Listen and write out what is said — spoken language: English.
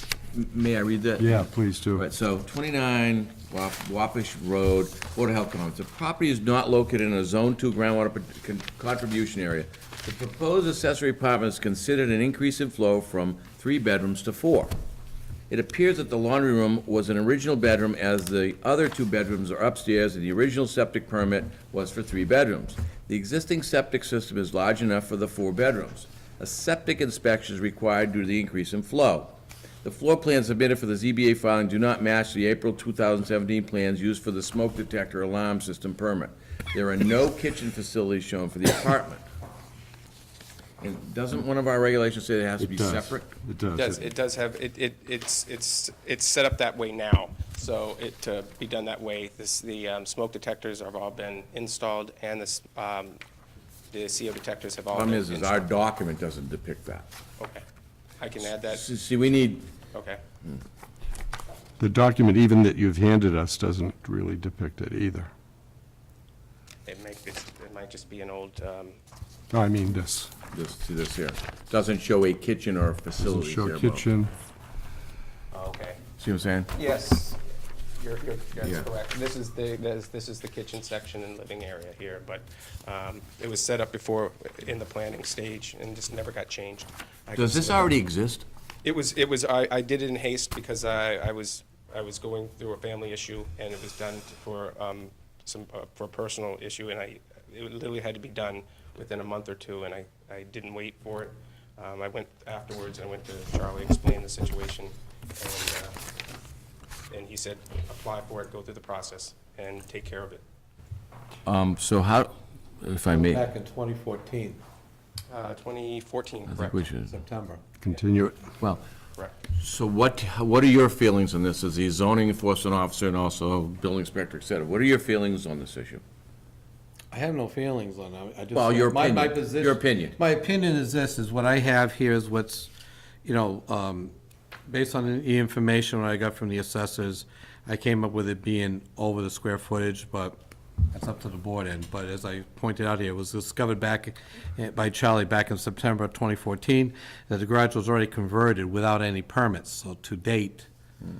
m- may I read that? Yeah, please do. All right, so 29 Wap- Wapish Road, Board of Health comments. The property is not located in a Zone 2 groundwater pro- con- contribution area. The proposed accessory apartment is considered an increase in flow from three bedrooms to four. It appears that the laundry room was an original bedroom as the other two bedrooms are upstairs and the original septic permit was for three bedrooms. The existing septic system is large enough for the four bedrooms. A septic inspection is required due to the increase in flow. The floor plans submitted for the ZBA filing do not match the April 2017 plans used for the smoke detector alarm system permit. There are no kitchen facilities shown for the apartment. And doesn't one of our regulations say it has to be It does. separate? It does. Does, it does have, it, it, it's, it's, it's set up that way now, so it, to be done that way, this, the, um, smoke detectors have all been installed, and this, um, the CO detectors have all been Problem is, installed. is our document doesn't depict that. Okay, I can add that, See, see, we need, okay, The document even that you've handed us doesn't really depict it either. it may, it's- it might just be an old, um, No, I mean this. this, see this here, doesn't show a kitchen or Doesn't facilities here. show Bob. kitchen. oh, okay. See what I'm saying? Yes, you're, you're, Yeah. that's correct. This is the, this, this is the kitchen section and living area here, but, um, it was set up before in the planning stage and just never got changed. I can Does this see- already exist? It was, it was, I, I did it in haste because I, I was, I was going through a family issue and it was done for, um, some, uh, for a personal issue and I, it literally had to be done within a month or two and I, I didn't wait for it. Um, I went afterwards, I went to Charlie, explained the situation and, uh, and he said, apply for it, go through the process and take care of it. Um, so how, if I may, I Back in 2014, Uh, twenty fourteen, think correct? we should, September. Continue it. well, Correct. so what, what are your feelings on this, as the zoning enforcement officer and also building inspector, et cetera? What are your feelings on this issue? I have no feelings on it. I just. Well, your my- my opinion. position- Your opinion. My opinion is this, is what I have here is what's, you know, um, based on the information I got from the assessors, I came up with it being over the square footage, but that's up to the board end. But as I pointed out here, it was discovered back, eh, by Charlie back in September of Hmm. 2014, that the garage was already converted without any permits. So to date,